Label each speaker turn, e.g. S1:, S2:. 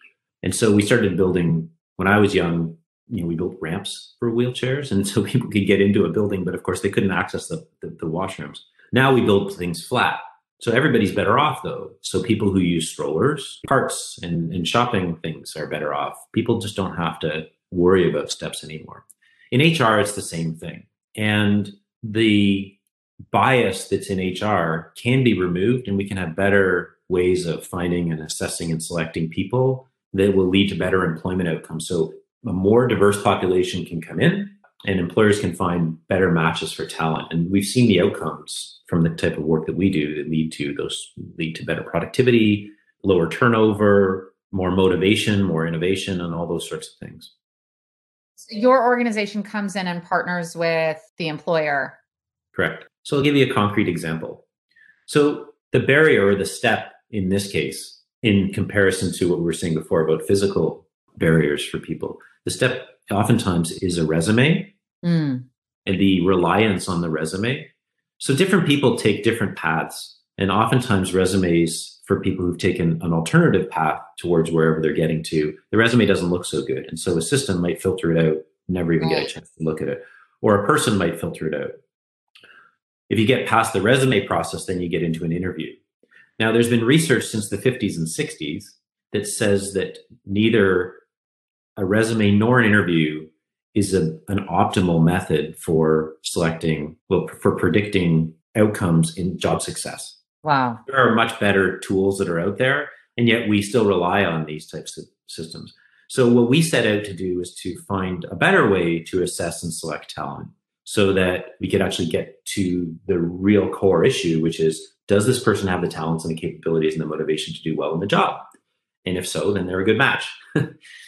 S1: And so we started building when I was young you know, we built ramps for wheelchairs, and so people could get into a building, but of course they couldn't access the, the, the washrooms. Now we build things flat, so everybody's better off though. So people who use strollers, carts, and, and shopping things are better off. People just don't have to worry about steps anymore. In HR, it's the same thing, and the bias that's in HR can be removed, and we can have better ways of finding and assessing and selecting people that will lead to better employment outcomes. So a more diverse population can come in and employers can find better matches for talent. And we've seen the outcomes from the type of work that we do that lead to those lead to better productivity, lower turnover, more motivation, more innovation, and all those sorts of things.
S2: So your organization comes in and partners with the employer.
S1: Correct. So I'll give you a concrete example. So the barrier or the step in this case, in comparison to what we were saying before about physical barriers for people, the step oftentimes is a resume mm. and the reliance on the resume. So different people take different paths, and oftentimes resumes for people who've taken an alternative path towards wherever they're getting to, the resume doesn't look so good. And so a system might filter it out, never even right. get a chance to look at it. Or a person might filter it out. If you get past the resume process, then you get into an interview. Now, there's been research since the 50s and 60s that says that neither a resume nor an interview is a, an optimal method for selecting, well, for predicting outcomes in job success.
S2: Wow.
S1: There are much better tools that are out there, and yet we still rely on these types of systems. So, what we set out to do is to find a better way to assess and select talent so that we could actually get to the real core issue, which is does this person have the talents and the capabilities and the motivation to do well in the job? And if so, then they're a good match.